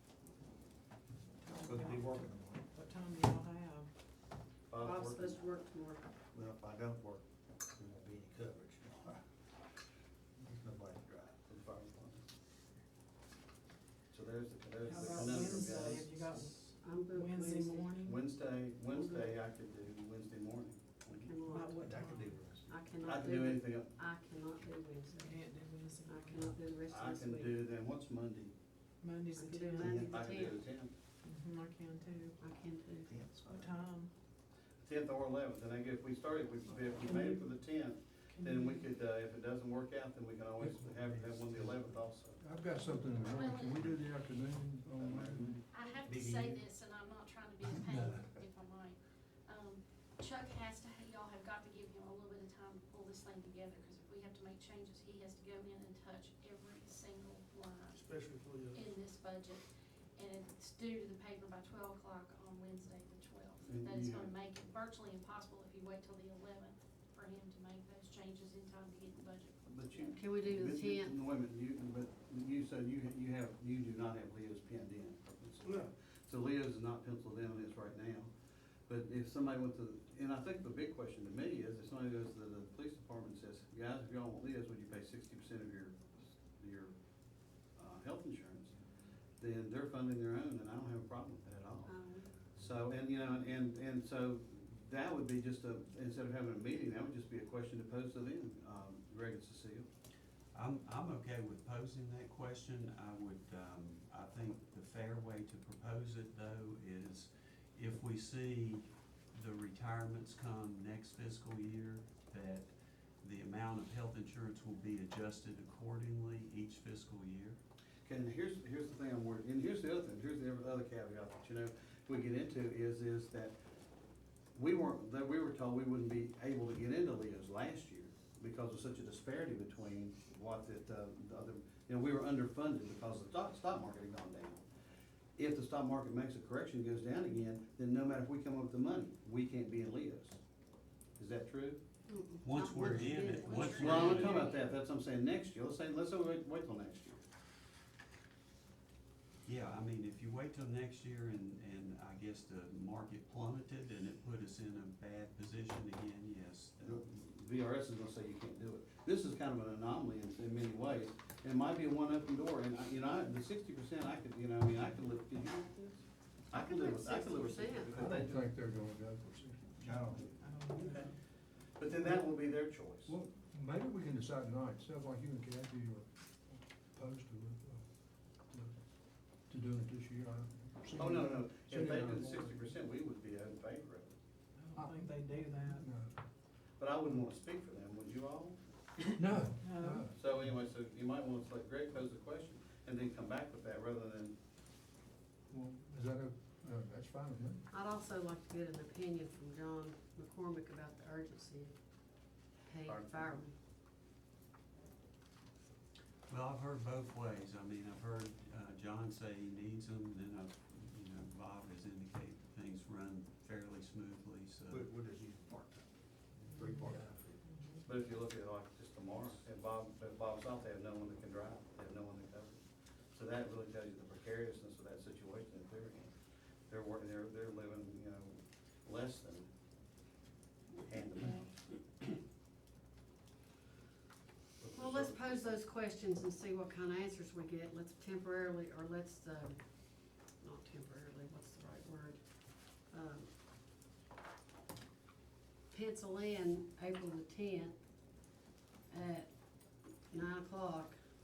So they'll be working on it. What time do y'all have? Bob's Bob's working. supposed to work tomorrow. Well, if I don't work, there won't be any coverage. There's nobody to drive. for the fire department. So there's, there's How the about conundrum, Wednesday, have you guys. got I'm booked Wednesday morning? Wednesday, Wednesday I could do, Wednesday morning. I About cannot, what That time? could be worse. I I cannot can do do, anything, else. I cannot do Wednesday. Can't do Wednesday. I cannot do the rest I of this can week. do then, what's Monday? Monday's I the can do Monday. tenth. the I can do 10th. the tenth. Mm-hmm, I can too. I can do. Yeah, it's fine. What time? Tenth or eleventh, and I guess if we started, we- if we made it for the tenth, Can then we you- could, uh, if it doesn't work out, then we can always have, have one the eleventh also. I've got something in the morning. Can we do the afternoon on Monday? I have to Maybe say you- this, and I'm not trying to be a pain, if I might. Um, Chuck has to, y'all have got to give him a little bit of time to pull this thing together, because if we have to make changes, he has to go in and touch every single line especially for the, in this budget. And it's due to the paper by twelve o'clock on Wednesday, the twelfth. And That is you- gonna make it virtually impossible if you wait till the eleventh for him to make those changes in time to get the budget. But you, Can we do the This- this- tenth? Wait a minute, you, but you said you, ha- you have, you do not have Leo's pinned in. No. So Leo's is not penciled in on this right now, but if somebody went to, and I think the big question to me is, if somebody goes to the police department and says, guys, if y'all want Leo's, would you pay sixty percent of your, your, uh, health insurance? Then they're funding their own, and I don't have a problem with that at all. Um, So, and, you know, and, and so that would be just a, instead of having a meeting, that would just be a question to pose to them, um, Greg and Cecile. I'm, I'm okay with posing that question. I would, um, I think the fair way to propose it though is if we see the retirements come next fiscal year, that the amount of health insurance will be adjusted accordingly each fiscal year. Okay, and here's, here's the thing I'm worried, and here's the other thing, here's the other caveat that, you know, we get into is, is that we weren't, that we were told we wouldn't be able to get into Leo's last year because of such a disparity between what that, uh, the other, you know, we were underfunded because the stock, stock market had gone down. If the stock market makes a correction, goes down again, then no matter if we come up with the money, we can't be in Leo's. Is that true? mm-mm, Once not we're once you in do it, once you we're Well, do I'm not it. talking about that, that's what I'm saying, next year, let's say, let's say wait, wait till next year. Yeah, I mean, if you wait till next year and, and I guess the market plummeted and it put us in a bad position again, yes. uh, that- VRS is gonna say you can't do it. This is kind of an anomaly in, in many ways, and it might be a one open door, and I, you know, I- the sixty percent, I could, you know, I mean, I could live, could you live with this? I could live with, I could live with 60%. I don't 60%. think they're gonna go for sixty I percent. don't know. I don't know. But then that will be their choice. Well, maybe we can decide tonight. Sounds like you and Kathy are opposed to it, uh, to doing it this year. I- Oh, no, no, if they did sixty percent, we would be in favor of it, I don't think they do that. but I wouldn't wanna speak for them, would you all? No, No. no. So anyway, so you might want to let Greg pose the question, and then come back with that, rather than, Well, is that a, uh, that's fine with me. I'd also like to get an opinion from John McCormick about the urgency of paying Pardon? firemen. Well, I've heard both ways. I mean, I've heard uh, John say he needs them, then I've, you know, Bob has indicated things run fairly smoothly, so. What, what is you part-time? Three part-time. but if you look at like just tomorrow, if Bob, if Bob's off, they have no one that can drive, they have no one that covers. So that really tells you the precariousness of that situation that they're in. They're working, they're, they're living, you know, less than hand to mouth. Well, let's pose those questions and see what kind of answers we get. Let's temporarily, or let's, uh, not temporarily, what's the right word? Um, Pencil in April the tenth at nine o'clock